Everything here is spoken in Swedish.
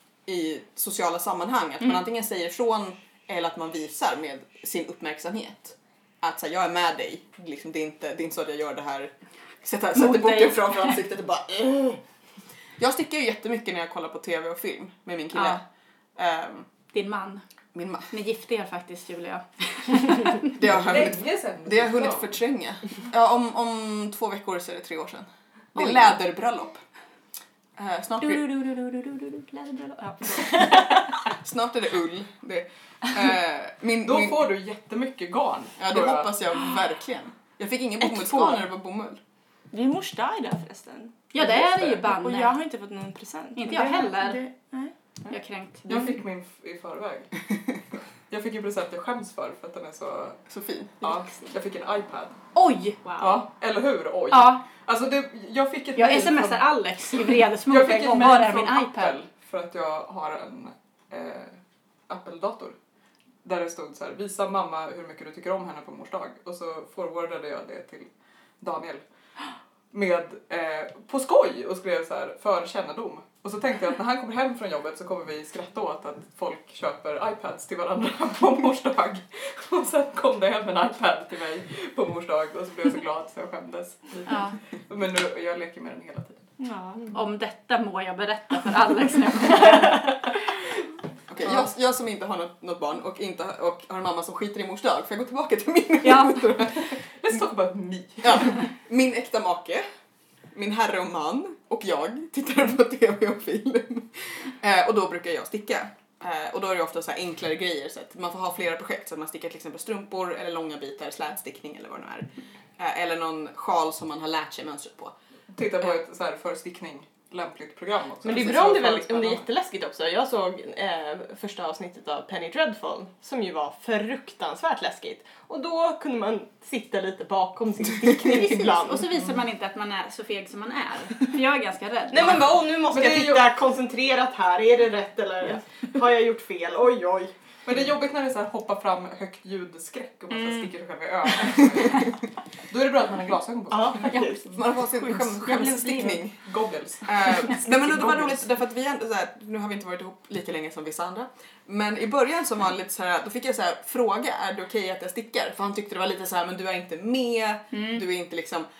i sociala sammanhang. Att man antingen säger ifrån eller att man visar med sin uppmärksamhet. Att så här, jag är med dig. Liksom, det, är inte, det är inte så att jag gör det här. Sätter, sätter boken framför ansiktet och bara "Ugh." Jag stickar ju jättemycket när jag kollar på tv och film med min kille. Ehm, Din man. min man. Ni gifte er faktiskt Julia. Det har jag hunnit, det har hunnit förtränga. Ja, om, om två veckor så är det tre år sedan. Det är Oj. läderbröllop. Eh, snart, Du, blir, du, du, du, du, du, du, du, läderbröllop. Ja. snart är det ull. Det, eh, min, Då min, får du jättemycket garn. ja, det hoppas jag verkligen. Jag fick ingen bomullsgarn när det var bomull. Det är mors dag idag förresten. Ja, det är det ju Och banne. jag har inte fått någon present. Inte jag heller. Det, nej. Jag är kränkt. Jag fick min i förväg. Jag fick en present jag skäms för för att den är så... Så fin. Ja, jag fick en iPad. Oj! Ja, eller hur? Oj. Ja, Alltså det, jag fick ett jag smsar från- Alex i vredesmod Jag en fick ett gång. Var är från min iPad? Apple för att jag har en eh, Apple-dator. där det stod så här, visa mamma hur mycket du tycker om henne på mors dag. Och så forwardade jag det till Daniel. Med, eh, på skoj och skrev så här, för kännedom. Och så tänkte jag att när han kommer hem från jobbet så kommer vi skratta åt att folk köper iPads till varandra på mors dag. Och sen kom det hem en iPad till mig på mors dag och så blev jag så glad så jag skämdes. Ja. Men nu, jag leker med den hela tiden. Ja. Om detta må jag berätta för Alex nu. Okej, jag, jag som inte har något, något barn och, inte, och har en mamma som skiter i mors dag, får jag gå tillbaka till min Ja. Let's talk about me. Ja, min äkta make, min herre och man och jag tittar på tv och film. Eh, och då brukar jag sticka. Eh, och då är det ofta så enklare grejer så att man får ha flera projekt så att man stickar till exempel strumpor eller långa bitar, slätstickning eller vad det nu är. Eh, eller någon sjal som man har lärt sig mönstret på. Titta på ett så här för stickning lämpligt program också. Men det är ser bra om det, väldigt om det är jätteläskigt också. Jag såg eh, första avsnittet av Penny Dreadful som ju var fruktansvärt läskigt. Och då kunde man sitta lite bakom sin stickning ibland. Och så visar man inte att man är så feg som man är. För jag är ganska rädd. Nej men bara, åh, nu måste jag är ju- titta koncentrerat här, är det rätt eller har jag gjort fel? Oj oj. Men det är jobbigt när det så här hoppar fram högt ljudskräck och man Mm. mm. sticker sig själv i ögonen. Då är det bra att man har glasögon på sig. Ja faktiskt. Man har sin skämsstickning. Goggles. Eh, nej men det var roligt därför att vi ändå så här, nu har vi inte varit ihop lika länge som vissa andra. Men i början som var lite så här, då fick jag så här, fråga är det okej att jag stickar? För han tyckte det var lite så här, men du är inte med, du är inte liksom